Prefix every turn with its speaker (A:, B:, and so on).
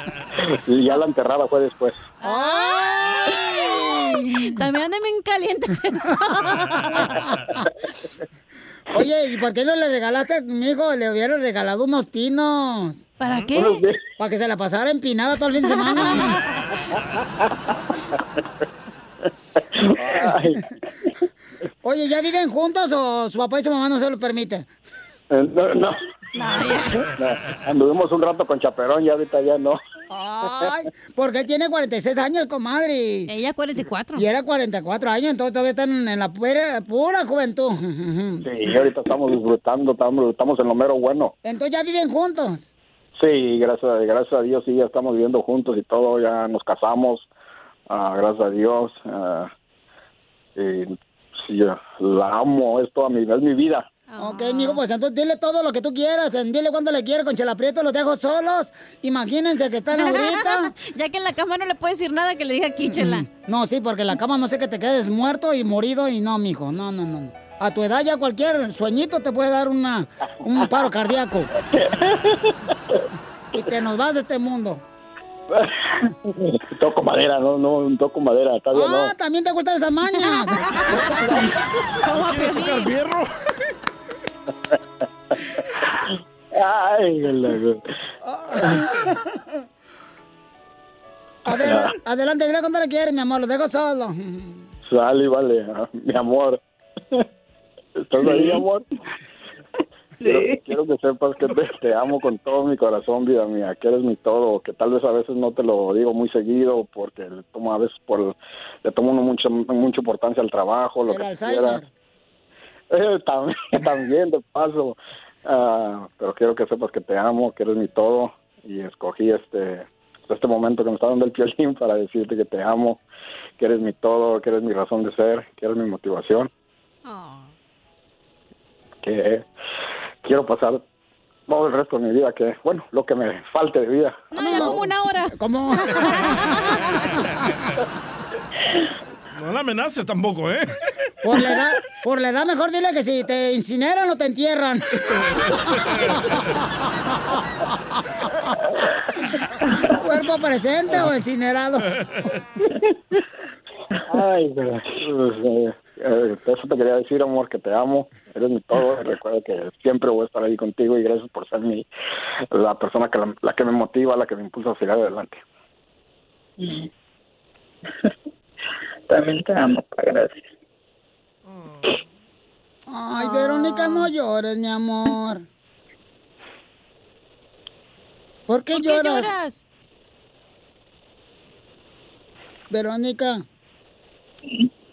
A: Y ya la enterrada fue después.
B: ¡Ay! También andan bien calientes.
C: Oye, ¿y por qué no le regalaste, mijo? Le hubieran regalado unos pinos. Ah,
B: ¿Para qué?
C: Para que se la pasara empinada todo el fin de semana.
A: Ay,
C: Oye, ¿ya viven juntos o su papá y su mamá no se lo permiten?
A: eh, no, no. No, Anduvimos un rato con Chaperón y ahorita ya no.
C: Ay, porque él tiene 46 años, comadre.
B: Ella 44.
C: Y era 44 años, entonces todavía están en la pura, pura juventud.
A: Sí, ahorita estamos disfrutando, estamos, estamos en lo mero bueno.
C: Entonces ya viven juntos.
A: Sí, gracias, gracias a Dios, sí, ya estamos viviendo juntos y todo, ya nos casamos, ah, gracias a Dios. ah, y, sí, la amo, es toda mi, es mi vida.
B: Ah.
C: Ok, mijo, pues entonces dile todo lo que tú quieras, en dile cuando le quieres, con Chela Prieto los dejo solos. Imagínense que están ahorita.
B: ya que en la cama no le puedes decir nada que le diga aquí, Chela.
C: No, sí, porque en la cama no sé que te quedes muerto y morido y no, mijo, no, no, no. A tu edad ya cualquier sueñito te puede dar una, un paro cardíaco. Y te nos vas de este mundo.
A: Toco madera, no, no, toco madera, todavía no.
C: Ah, también te gustan esas mañas. ¿Cómo
D: fierro?
A: Ay, la-
C: Ah. A ver, adelante, dile cuando le quieres, mi amor, los dejo solos.
A: sale y vale, ah, mi amor. ¿Estás ahí, amor? Quiero, quiero que sepas que te, te amo con todo mi corazón, vida mía, que eres mi todo, que tal vez a veces no te lo digo muy seguido porque le tomo a veces por le tomo uno mucha mucha importancia al trabajo, lo
C: El
A: que
C: Alzheimer.
A: quiera. Eh, también, también de paso. Ah, pero quiero que sepas que te amo, que eres mi todo y escogí este este momento que me está dando el piolín para decirte que te amo, que eres mi todo, que eres mi razón de ser, que eres mi motivación, que quiero pasar todo el resto de mi vida, que bueno, lo que me falte de vida.
B: No, ya como una hora.
C: ¿Cómo?
D: No la amenaces tampoco, ¿eh?
C: Por la edad, por la edad mejor dile que si te incineran o te entierran. Cuerpo presente o incinerado.
A: Ay, pero, eh, eh, eso te quería decir, amor, que te amo, eres mi todo, y recuerda que siempre voy a estar ahí contigo y gracias por ser mi, la persona que la, la que me motiva, la que me impulsa a seguir adelante.
E: También te amo, pa, gracias.
C: Ay, Verónica, no llores, mi amor. ¿Por qué, lloras? Verónica.